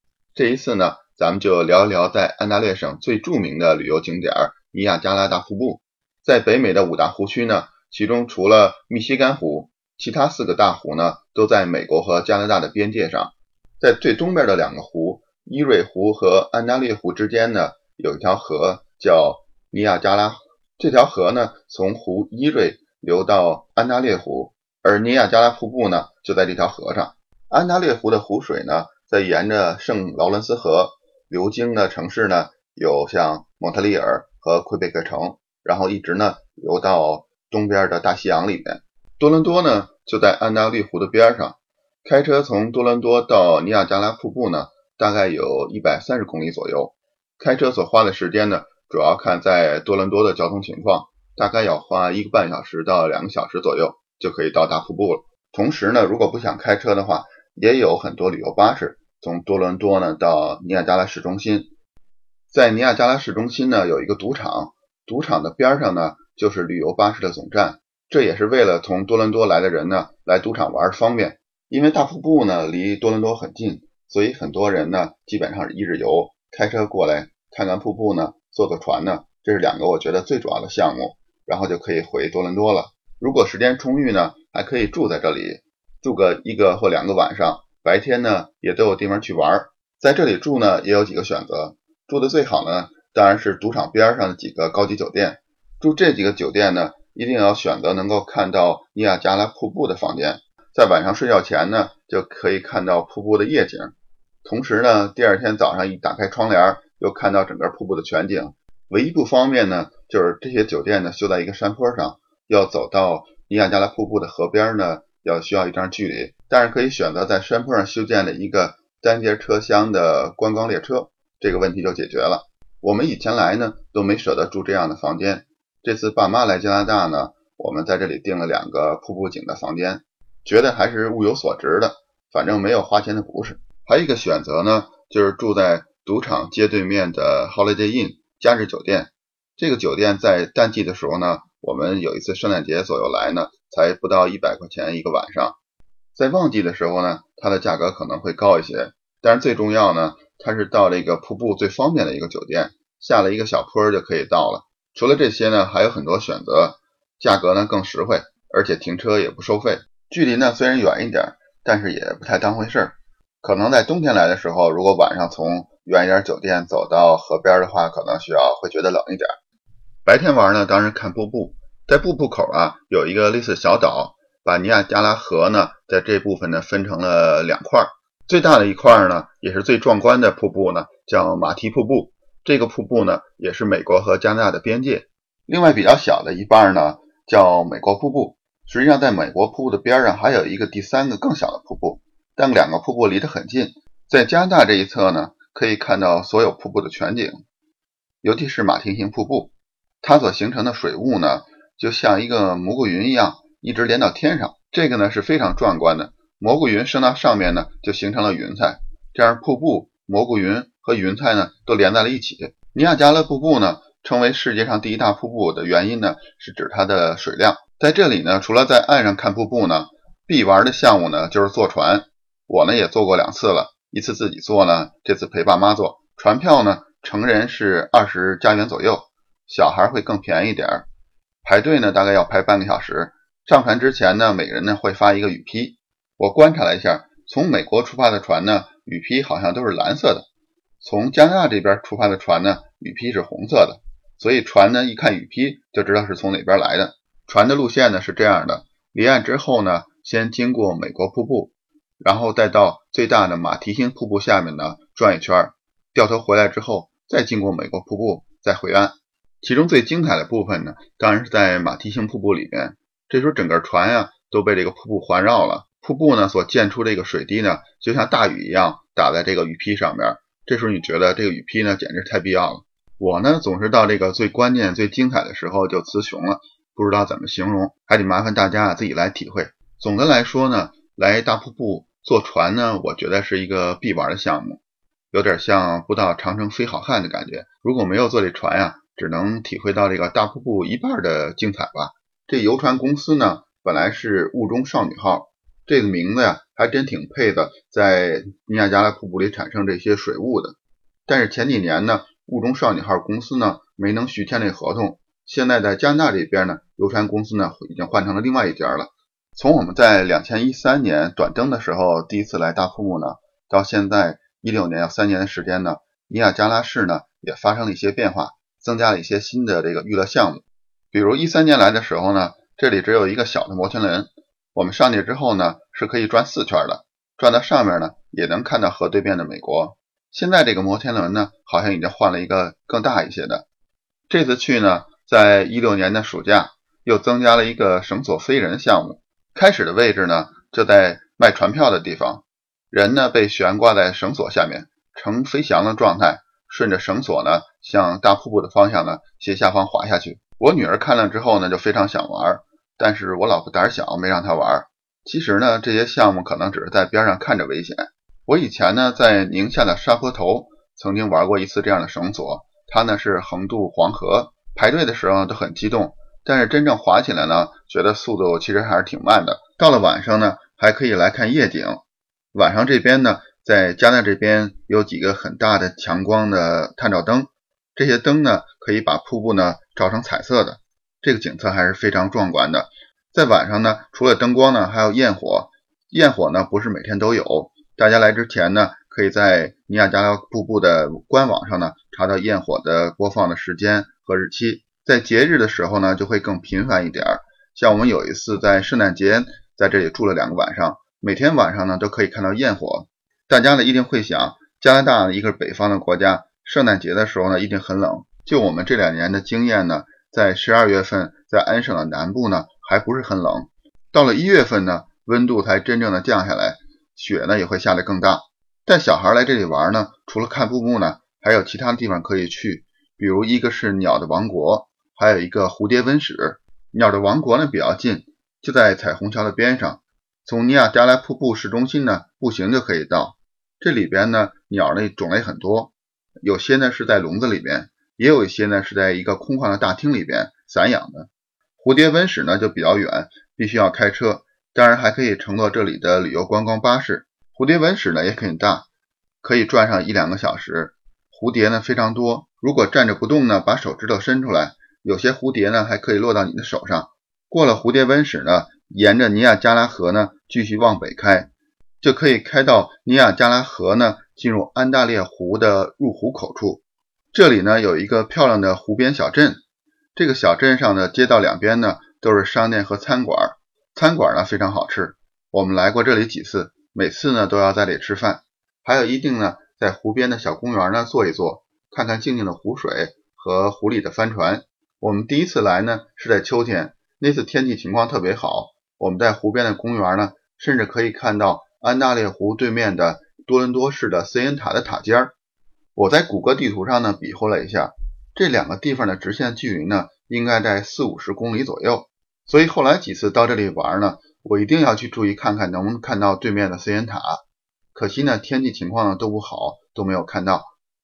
这一次呢，咱们就聊一聊在安大略省最著名的旅游景点尼亚加拉大瀑布。在北美的五大湖区呢，其中除了密西根湖，其他四个大湖呢都在美国和加拿大的边界上。在最东边的两个湖，伊瑞湖和安大略湖之间呢，有一条河叫尼亚加拉。这条河呢，从湖伊瑞流到安大略湖，而尼亚加拉瀑布呢，就在这条河上。安大略湖的湖水呢，在沿着圣劳伦斯河流经的城市呢，有像蒙特利尔和魁北克城，然后一直呢流到东边的大西洋里面。多伦多呢，就在安大略湖的边上。开车从多伦多到尼亚加拉瀑布呢，大概有一百三十公里左右。开车所花的时间呢，主要看在多伦多的交通情况，大概要花一个半小时到两个小时左右就可以到达瀑布了。同时呢，如果不想开车的话，也有很多旅游巴士从多伦多呢到尼亚加拉市中心。在尼亚加拉市中心呢，有一个赌场，赌场的边上呢就是旅游巴士的总站，这也是为了从多伦多来的人呢来赌场玩方便。因为大瀑布呢离多伦多很近，所以很多人呢基本上是一日游，开车过来看看瀑布呢，坐个船呢，这是两个我觉得最主要的项目，然后就可以回多伦多了。如果时间充裕呢，还可以住在这里，住个一个或两个晚上，白天呢也都有地方去玩。在这里住呢也有几个选择，住的最好呢当然是赌场边上的几个高级酒店。住这几个酒店呢，一定要选择能够看到尼亚加拉瀑布的房间。在晚上睡觉前呢，就可以看到瀑布的夜景。同时呢，第二天早上一打开窗帘，又看到整个瀑布的全景。唯一不方便呢，就是这些酒店呢修在一个山坡上，要走到尼亚加拉瀑布的河边呢，要需要一段距离。但是可以选择在山坡上修建的一个单节车厢的观光列车，这个问题就解决了。我们以前来呢都没舍得住这样的房间，这次爸妈来加拿大呢，我们在这里订了两个瀑布景的房间。觉得还是物有所值的，反正没有花钱的不是。还有一个选择呢，就是住在赌场街对面的 Holiday Inn 假日酒店。这个酒店在淡季的时候呢，我们有一次圣诞节左右来呢，才不到一百块钱一个晚上。在旺季的时候呢，它的价格可能会高一些。但是最重要呢，它是到这个瀑布最方便的一个酒店，下了一个小坡就可以到了。除了这些呢，还有很多选择，价格呢更实惠，而且停车也不收费。距离呢虽然远一点，但是也不太当回事儿。可能在冬天来的时候，如果晚上从远一点酒店走到河边的话，可能需要会觉得冷一点。白天玩呢，当然看瀑布。在瀑布口啊，有一个类似小岛，把尼亚加拉河呢在这部分呢分成了两块。最大的一块呢，也是最壮观的瀑布呢，叫马蹄瀑布。这个瀑布呢，也是美国和加拿大的边界。另外比较小的一半呢，叫美国瀑布。实际上，在美国瀑布的边上还有一个第三个更小的瀑布，但两个瀑布离得很近。在加拿大这一侧呢，可以看到所有瀑布的全景，尤其是马蹄形瀑布，它所形成的水雾呢，就像一个蘑菇云一样，一直连到天上。这个呢是非常壮观的。蘑菇云升到上面呢，就形成了云彩，这样瀑布、蘑菇云和云彩呢都连在了一起。尼亚加拉瀑布呢，成为世界上第一大瀑布的原因呢，是指它的水量。在这里呢，除了在岸上看瀑布呢，必玩的项目呢就是坐船。我呢也坐过两次了，一次自己坐呢，这次陪爸妈坐。船票呢，成人是二十加元左右，小孩会更便宜点儿。排队呢大概要排半个小时。上船之前呢，每人呢会发一个雨披。我观察了一下，从美国出发的船呢，雨披好像都是蓝色的；从加拿大这边出发的船呢，雨披是红色的。所以船呢一看雨披就知道是从哪边来的。船的路线呢是这样的：离岸之后呢，先经过美国瀑布，然后再到最大的马蹄星瀑布下面呢转一圈，掉头回来之后，再经过美国瀑布，再回岸。其中最精彩的部分呢，当然是在马蹄星瀑布里面。这时候整个船呀都被这个瀑布环绕了，瀑布呢所溅出这个水滴呢，就像大雨一样打在这个雨披上面。这时候你觉得这个雨披呢简直太必要了。我呢总是到这个最关键、最精彩的时候就词穷了。不知道怎么形容，还得麻烦大家啊自己来体会。总的来说呢，来大瀑布坐船呢，我觉得是一个必玩的项目，有点像不到长城非好汉的感觉。如果没有坐这船呀，只能体会到这个大瀑布一半的精彩吧。这游船公司呢，本来是雾中少女号，这个名字呀，还真挺配的，在尼亚加拉瀑布里产生这些水雾的。但是前几年呢，雾中少女号公司呢没能续签这合同，现在在加拿大这边呢，游船公司呢已经换成了另外一家了。从我们在两千一三年短征的时候第一次来大瀑布呢，到现在一六年要三年的时间呢，尼亚加拉市呢也发生了一些变化，增加了一些新的这个娱乐项目。比如一三年来的时候呢，这里只有一个小的摩天轮，我们上去之后呢是可以转四圈的，转到上面呢也能看到河对面的美国。现在这个摩天轮呢好像已经换了一个更大一些的。这次去呢，在一六年的暑假又增加了一个绳索飞人项目。开始的位置呢，就在卖船票的地方，人呢被悬挂在绳索下面，呈飞翔的状态，顺着绳索呢向大瀑布的方向呢斜下方滑下去。我女儿看了之后呢，就非常想玩，但是我老婆胆小，没让她玩。其实呢，这些项目可能只是在边上看着危险。我以前呢在宁夏的沙坡头曾经玩过一次这样的绳索，它呢是横渡黄河，排队的时候都很激动。但是真正滑起来呢，觉得速度其实还是挺慢的。到了晚上呢，还可以来看夜景。晚上这边呢，在加纳这边有几个很大的强光的探照灯，这些灯呢可以把瀑布呢照成彩色的，这个景色还是非常壮观的。在晚上呢，除了灯光呢，还有焰火。焰火呢不是每天都有，大家来之前呢，可以在尼亚加拉瀑布的官网上呢查到焰火的播放的时间和日期。在节日的时候呢，就会更频繁一点儿。像我们有一次在圣诞节在这里住了两个晚上，每天晚上呢都可以看到焰火。大家呢一定会想，加拿大一个北方的国家，圣诞节的时候呢一定很冷。就我们这两年的经验呢，在十二月份在安省的南部呢还不是很冷，到了一月份呢温度才真正的降下来，雪呢也会下得更大。带小孩来这里玩呢，除了看瀑布呢，还有其他地方可以去，比如一个是鸟的王国。还有一个蝴蝶温室，鸟的王国呢比较近，就在彩虹桥的边上。从尼亚加拉瀑布市中心呢步行就可以到。这里边呢鸟类种类很多，有些呢是在笼子里边，也有一些呢是在一个空旷的大厅里边散养的。蝴蝶温室呢就比较远，必须要开车。当然还可以乘坐这里的旅游观光巴士。蝴蝶温室呢也很大，可以转上一两个小时。蝴蝶呢非常多，如果站着不动呢，把手指头伸出来。有些蝴蝶呢，还可以落到你的手上。过了蝴蝶温室呢，沿着尼亚加拉河呢，继续往北开，就可以开到尼亚加拉河呢，进入安大略湖的入湖口处。这里呢，有一个漂亮的湖边小镇。这个小镇上的街道两边呢，都是商店和餐馆。餐馆呢，非常好吃。我们来过这里几次，每次呢，都要在这里吃饭。还有一定呢，在湖边的小公园呢，坐一坐，看看静静的湖水和湖里的帆船。我们第一次来呢是在秋天，那次天气情况特别好。我们在湖边的公园呢，甚至可以看到安大略湖对面的多伦多市的 C N 塔的塔尖儿。我在谷歌地图上呢比划了一下，这两个地方的直线距离呢应该在四五十公里左右。所以后来几次到这里玩呢，我一定要去注意看看能不能看到对面的 C N 塔。可惜呢天气情况呢都不好，都没有看到。